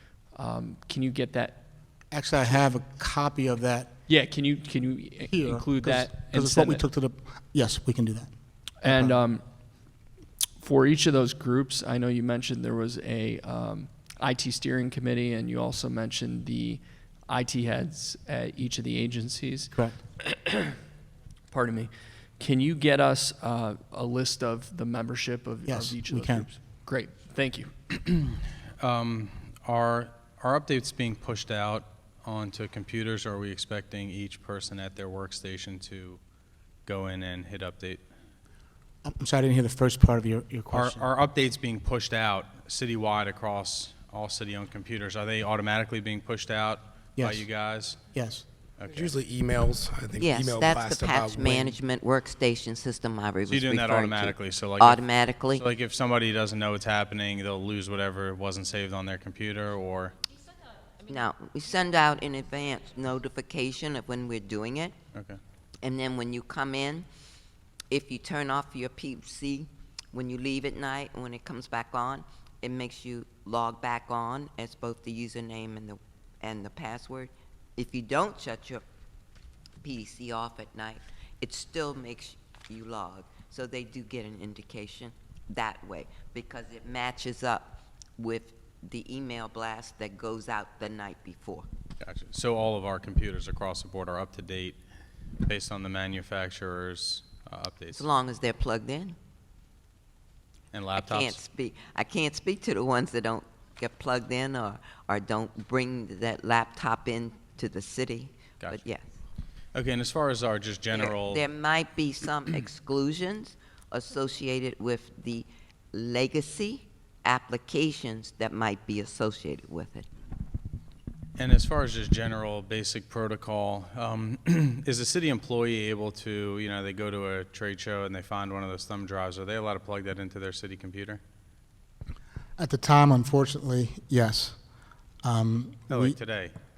Um, Can you get that, Actually, I have a copy of that yeah, can you, can you i- here. include that? and Because it's what send we it? took to the, yes, we can do that. And um, for each of those groups, I know you mentioned there was a um, IT steering committee, and you also mentioned the IT heads at each of the agencies. Correct. Pardon me. Can you get us uh, a list of the membership of, Yes, of each of we those can. groups? Great, thank you. Um, Are, are updates being pushed out onto computers, or are we expecting each person at their workstation to go in and hit update? I'm I'm sorry, I didn't hear the first part of your, your Are, question. are updates being pushed out citywide across all city-owned computers? Are they automatically being pushed out by Yes. you guys? Yes. Okay. There's usually emails, I think Yes, email that's blast the about patch when- management workstation system I was So you're doing that referring to. automatically, so like if- Automatically. So like if somebody doesn't know what's happening, they'll lose whatever wasn't saved on their computer, or? Now, we send out in advance notification of when we're doing it, Okay. and then when you come in, if you turn off your PC when you leave at night, and when it comes back on, it makes you log back on as both the username and the, and the password. If you don't shut your PC off at night, it still makes you log. So they do get an indication that way because it matches up with the email blast that goes out the night before. Gotcha. So all of our computers across the board are up to date based on the manufacturer's uh, As updates long as they're plugged in. and I can't laptops? speak. I can't speak to the ones that don't get plugged in or, or don't bring that laptop in to the city. But Gotcha. yes. Okay, and as far as our just there- general, There might be some exclusions associated with the legacy applications that might be associated with it. and as far as just general basic protocol, um, is a city employee able to, you know, they go to a trade show and they find one of those thumb drives, are they allowed to plug that into their city computer? At the time, unfortunately, yes. Um, No, we- like today,